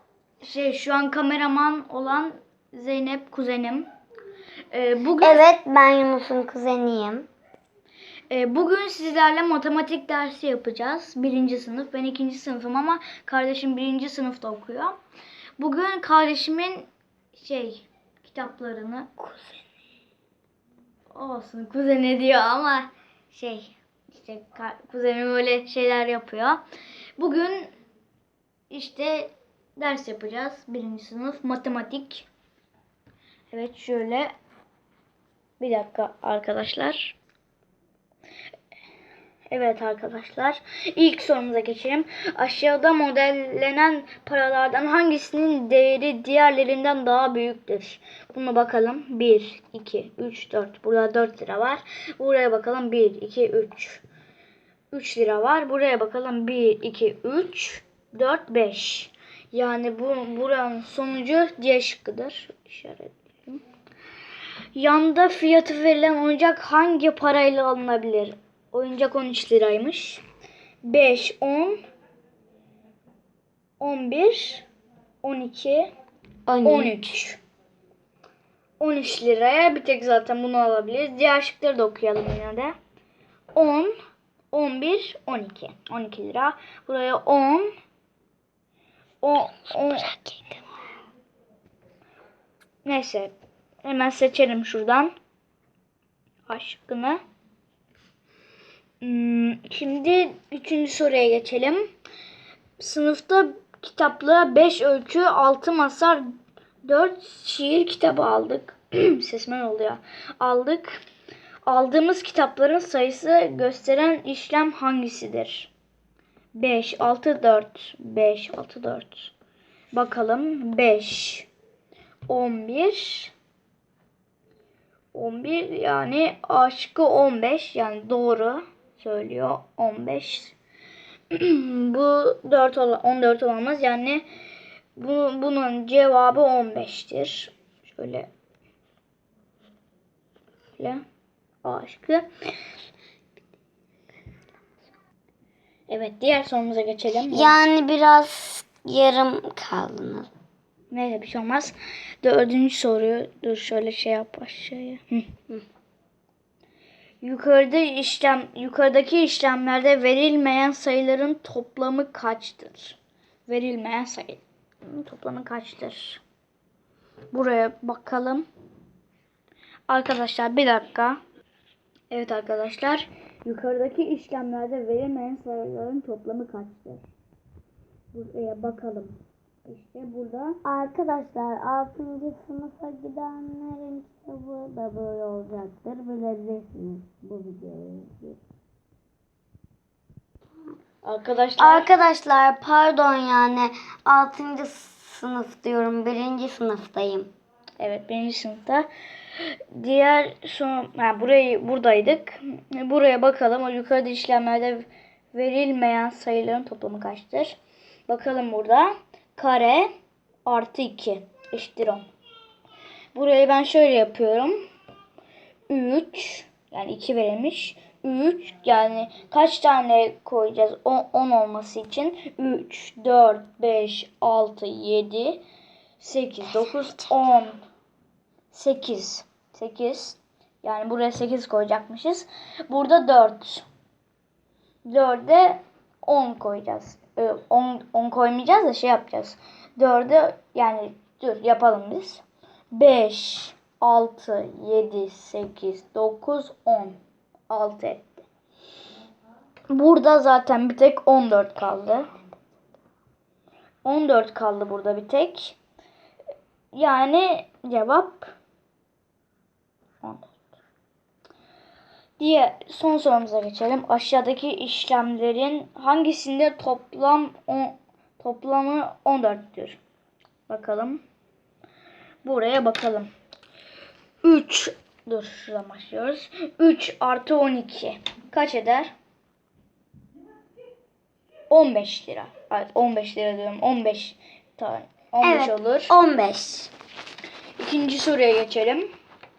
Şey şu an kameraman olan Zeynep kuzenim. Ee, bugün Evet ben Yunus'un kuzeniyim. e, bugün sizlerle matematik dersi yapacağız. Birinci sınıf. Ben ikinci sınıfım ama kardeşim birinci sınıfta okuyor. Bugün kardeşimin şey kitaplarını olsun kuzeni diyor ama şey işte kuzenim öyle şeyler yapıyor. Bugün işte ders yapacağız. Birinci sınıf matematik. Evet şöyle bir dakika arkadaşlar. Evet arkadaşlar. İlk sorumuza geçelim. Aşağıda modellenen paralardan hangisinin değeri diğerlerinden daha büyüktür? Buna bakalım. 1, 2, 3, 4. Burada 4 lira var. Buraya bakalım. 1, 2, 3. 3 lira var. Buraya bakalım. 1, 2, 3, 4, 5. Yani bu buranın sonucu C şıkkıdır. İşaretleyelim. Yanda fiyatı verilen oyuncak hangi parayla alınabilir? Oyuncak 13 liraymış. 5, 10, 11, 12, 13. 13 liraya bir tek zaten bunu alabiliriz. Diğer şıkları da okuyalım yine de. 10, 11, 12. 12 lira. Buraya 10, o, o, Neyse. Hemen seçelim şuradan. Aşkını. Hmm, şimdi üçüncü soruya geçelim. Sınıfta kitaplığa 5 öykü, 6 masal, 4 şiir kitabı aldık. Sesme ne oluyor? Aldık. Aldığımız kitapların sayısı gösteren işlem hangisidir? 5, 6, 4. 5, 6, 4. Bakalım. 5, 11, 11 yani aşkı 15 yani doğru söylüyor 15. bu 4 ola, 14 olamaz yani bu, bunun cevabı 15'tir. Şöyle şöyle aşkı. Evet diğer sorumuza geçelim. Yani biraz yarım kaldınız. Neyse bir şey olmaz. Dördüncü soruyu dur şöyle şey yap aşağıya. Hı. Yukarıda işlem yukarıdaki işlemlerde verilmeyen sayıların toplamı kaçtır? Verilmeyen sayıların toplamı kaçtır? Buraya bakalım. Arkadaşlar bir dakika. Evet arkadaşlar. Yukarıdaki işlemlerde verilmeyen sayıların toplamı kaçtır? Buraya bakalım. İşte burada Arkadaşlar 6. sınıfa gidenlerin kitabı da böyle olacaktır. Bilebilirsiniz bu videoyu. arkadaşlar Arkadaşlar pardon yani 6. sınıf diyorum. 1. sınıftayım. Evet birinci sınıfta. Diğer son ha, burayı buradaydık. Buraya bakalım. O yukarıda işlemlerde verilmeyen sayıların toplamı kaçtır? Bakalım burada. Kare artı 2 eşittir 10. Burayı ben şöyle yapıyorum. 3 yani 2 verilmiş. 3 yani kaç tane koyacağız 10, 10 olması için? 3, 4, 5, 6, 7, 8, 9, 10. 8. 8. Yani buraya 8 koyacakmışız. Burada 4. 4'e 10 koyacağız. Ee, 10, 10 koymayacağız da şey yapacağız. 4'e yani dur yapalım biz. 5, 6, 7, 8, 9, 10. 6 etti. Burada zaten bir tek 14 kaldı. 14 kaldı burada bir tek. Yani cevap 14. Diye son sorumuza geçelim. Aşağıdaki işlemlerin hangisinde toplam on, toplamı 14'tür? Bakalım. Buraya bakalım. 3 dur şuradan başlıyoruz. 3 artı 12 kaç eder? 15 lira. Evet 15 lira diyorum. 15 tane. 15 Evet. olur. 15. İkinci soruya geçelim.